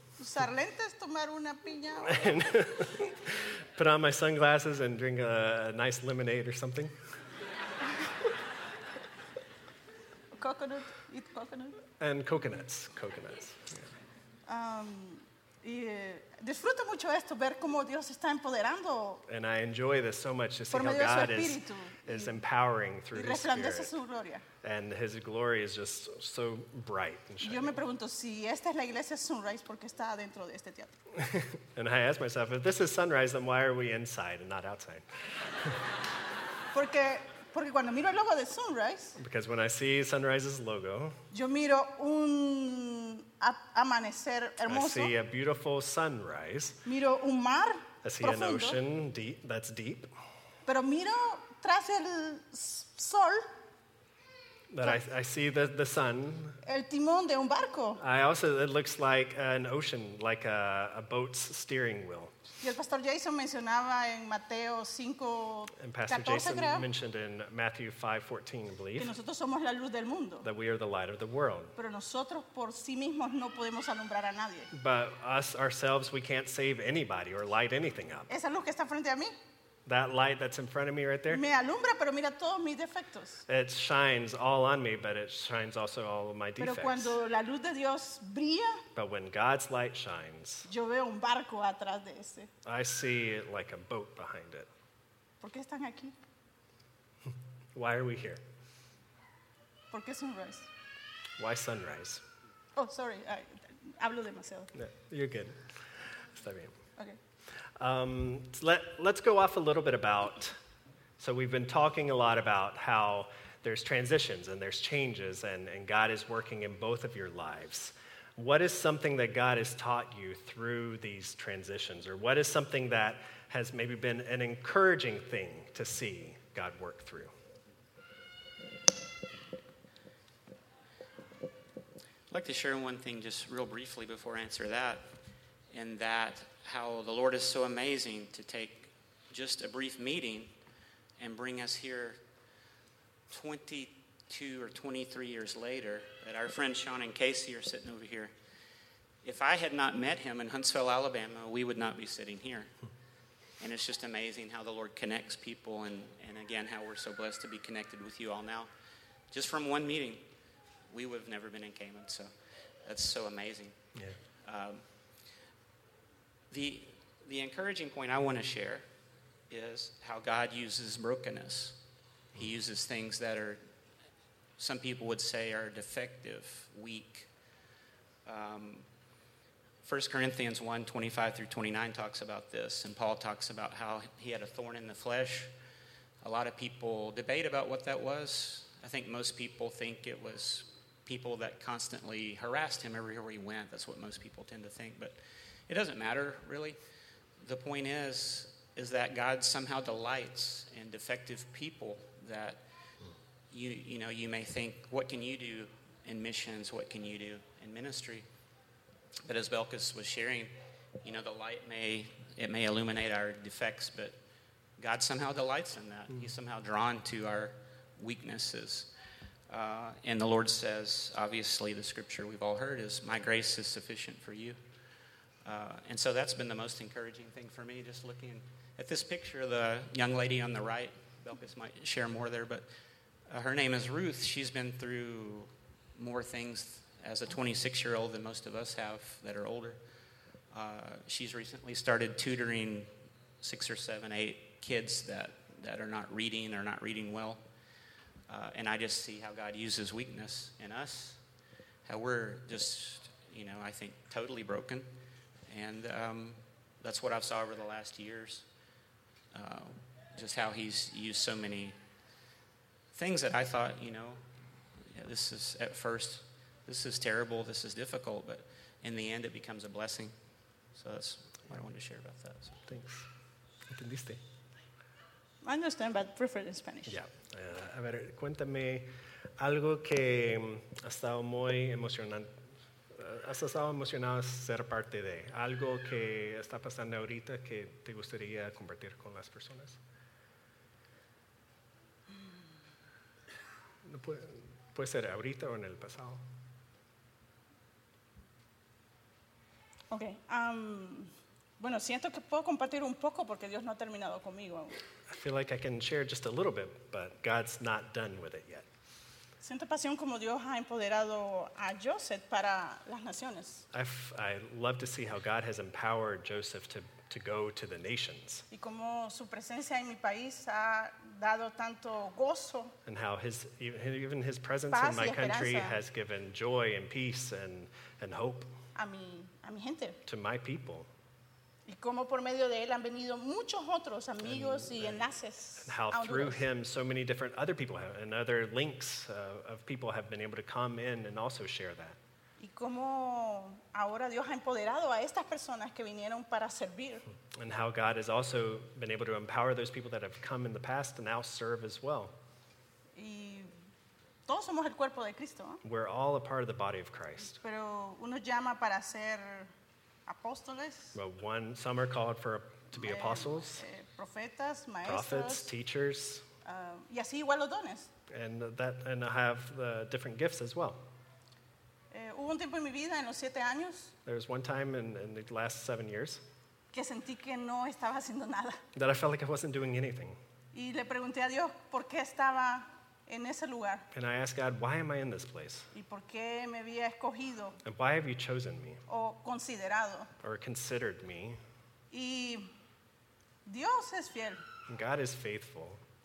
usar lentes, tomar una piña, put on my sunglasses, and drink a, a nice lemonade or something. coconut, eat coconut. And coconuts. Coconuts. Um, y eh, disfruto mucho esto, ver cómo Dios está empoderando And I enjoy this so much to see Por how medio de su God is, espíritu. is empowering y through His resplandece Spirit. su gloria. And His glory is just so bright and Y yo me shining. pregunto si esta es la iglesia Sunrise, porque está dentro de este teatro? And I ask myself, if this is sunrise, then why are we inside and not outside? Porque, porque cuando miro el logo de Sunrise, Because when I see Sunrise's logo, yo miro un amanecer I hermoso, see a beautiful sunrise. miro un mar I see an profundo, ocean deep, that's deep. pero miro tras el sol That I, I see the, the sun. el timón de un barco. I also, it looks like an ocean, like a, a boat's steering wheel. Y el pastor Jason mencionaba en Mateo 5, And Pastor 14 Jason creo, mentioned in Matthew 5:14, I que believe, nosotros somos la luz del mundo. that we are the light of the world. Pero nosotros por sí mismos no podemos alumbrar a nadie. But us ourselves, we can't save anybody or light anything up. Esa luz que está frente a mí That light that's in front of me right there, me alumbra, pero mira todos mis defectos. it shines all on me, but it shines also all of my Pero defects. cuando la luz de Dios brilla, But when God's light shines, yo veo un barco atrás de ese. I see it like a boat behind it. ¿Por qué están aquí? Why are we here? ¿Por qué sunrise? Why sunrise? Oh, sorry, I- hablo demasiado. No, you're good. Está bien. Um, let, let's go off a little bit about. So, we've been talking a lot about how there's transitions and there's changes, and, and God is working in both of your lives. What is something that God has taught you through these transitions? Or what is something that has maybe been an encouraging thing to see God work through? I'd like to share one thing just real briefly before I answer that, and that how the Lord is so amazing to take just a brief meeting and bring us here 22 or 23 years later. That our friend Sean and Casey are sitting over here. If I had not met him in Huntsville, Alabama, we would not be sitting here. And it's just amazing how the Lord connects people, and, and again, how we're so blessed to be connected with you all now. Just from one meeting, we would have never been in Cayman. So that's so amazing. Yeah. Um, the, the encouraging point I want to share is how God uses brokenness. He uses things that are, some people would say, are defective, weak. Um, 1 Corinthians 1 25 through 29 talks about this, and Paul talks about how he had a thorn in the flesh. A lot of people debate about what that was. I think most people think it was people that constantly harassed him everywhere he went. That's what most people tend to think, but it doesn't matter really. The point is is that God somehow delights in defective people that you you know you may think what can you do in missions? What can you do in ministry? But as Belkis was sharing you know the light may it may illuminate our defects but God somehow delights in that. He's somehow drawn to our weaknesses. Uh, and the Lord says obviously the scripture we've all heard is my grace is sufficient for you uh, and so that's been the most encouraging thing for me, just looking at this picture. The young lady on the right, Belkis might share more there, but uh, her name is Ruth. She's been through more things as a 26 year old than most of us have that are older. Uh, she's recently started tutoring six or seven, eight kids that, that are not reading or not reading well. Uh, and I just see how God uses weakness in us, how we're just, you know, I think totally broken. And um, that's what I've saw over the last years. Uh, just how he's used so many things that I thought, you know, yeah, this is at first, this is terrible, this is difficult, but in the end, it becomes a blessing. So that's what I wanted to share about that. So. Thanks. ¿Entendiste? I understand, but prefer in Spanish. Ya. Eh, a ver, cuéntame algo que mm, ha estado muy emocionante. Eh, Has estado emocionado ser parte de algo que está pasando ahorita que te gustaría compartir con las personas. No puede, puede ser ahorita o en el pasado. Ok. am, bueno, siento que puedo compartir un poco porque Dios no ha terminado conmigo. I feel like I can share just a little bit, but God's not done with it yet. Siento pasión como Dios ha empoderado a Joseph para las naciones I, f- I love to see how God has empowered Joseph to, to go to the nations y como su presencia en mi país ha dado tanto gozo and how his, even even his presence Paz in my y country esperanza. has given joy and peace and, and hope a mi, a mi gente. to my people. Y como por medio de él han venido muchos otros amigos y enlaces. And how through him so many different other people have, and other links uh, of people have been able to come in and also share that. Y cómo ahora Dios ha empoderado a estas personas que vinieron para servir. And how God has also been able to empower those people that have come in the past to now serve as well. Y todos somos el cuerpo de Cristo, ¿no? We're all a part of the body of Christ. pero uno llama para ser apóstoles, Well, one, some are called for to be eh, apostles, eh, profetas, prophets, maestros, teachers, ah, y así igual los dones. and that and I have the different gifts as well. Eh, hubo un tiempo en mi vida, en los siete años, There was one time in, in the last seven years que sentí que no estaba haciendo nada. that I felt like I wasn't doing anything. Y le pregunté a Dios por qué estaba en ese lugar And I asked God, why am I in this place? y por qué me había escogido And why have you chosen me o considerado. or considered me? Y Dios es fiel. And God is faithful.